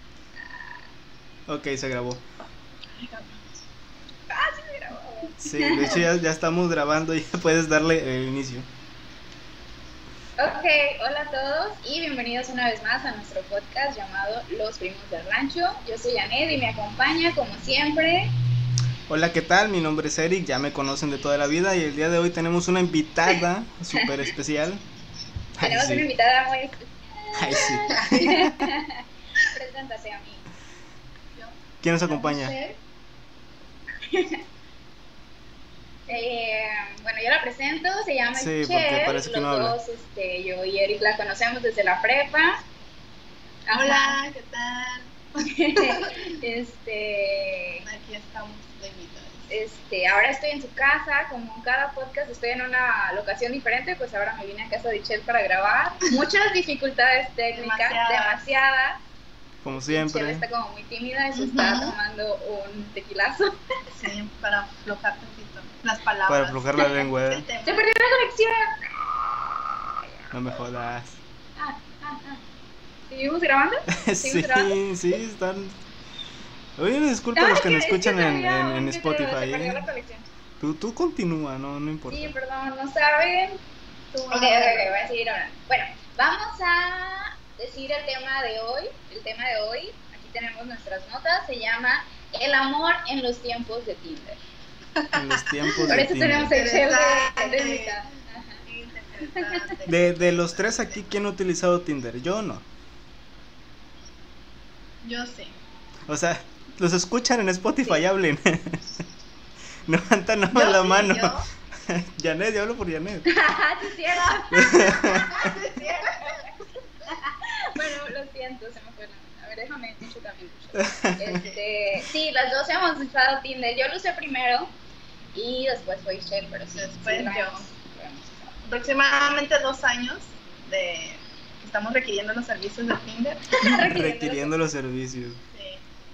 Ok, se grabó. Ah, sí me grabó. Sí, de hecho ya, ya estamos grabando y ya puedes darle el inicio. Ok, hola a todos y bienvenidos una vez más a nuestro podcast llamado Los Primos del Rancho. Yo soy Janet y me acompaña como siempre. Hola, ¿qué tal? Mi nombre es Eric, ya me conocen de toda la vida y el día de hoy tenemos una invitada súper especial. Ay, Tenemos una sí. invitada muy Ay, sí. especial. Preséntase a mí. ¿Quién nos acompaña? Eh, bueno, yo la presento, se llama Sí, Cher, porque parece que los no habla. dos, este, yo y Eric la conocemos desde la prepa. Ajá. Hola, ¿qué tal? este, Aquí estamos de invitados. este, ahora estoy en su casa, como en cada podcast estoy en una locación diferente, pues ahora me vine a casa de Cher para grabar. Muchas dificultades técnicas, Demasiadas. demasiadas. Como Cher siempre. está como muy tímida y se está Ujú. tomando un tequilazo. Sí, para aflojar tantito las palabras. Para aflojar la lengua, ¿eh? El tema. Se perdió la conexión. No me jodas. Ah, ah, ah. ¿Seguimos grabando? Sí, grabando? sí, están... Oye, disculpa a los que no nos escuchan en, en- en Spotify. Pero, ¿eh? Tú, tú continúa, no, no importa. Sí, perdón, no saben. Tú, Ok, ok, ok, voy a seguir hablando. Bueno, vamos a decir el tema de hoy. El tema de hoy, aquí tenemos nuestras notas, se llama El amor en los tiempos de Tinder. En los tiempos Por de eso tenemos Tinder. el gel de, de Interesante. mitad. Ajá. Interesante. De, de los tres aquí, ¿quién ha utilizado Tinder? Yo no. Yo sé. O sea, los escuchan en Spotify, hablen. Levantan nada más Yo la sí, mano. yo. Janet, yo hablo por Janet. Ajá, Ah, sí, es cierto. Sí, es cierto. Bueno, lo siento, se me fue la onda. A ver, déjame dicho también. mucho. Este, sí, las dos hemos usado Tinder. Yo lo usé primero y después fue Shell, pero sí. Después sí, lo yo. hemos- lo hemos usado. Aproximadamente dos años de que estamos requiriendo los servicios de Tinder. Requiriendo los servicios.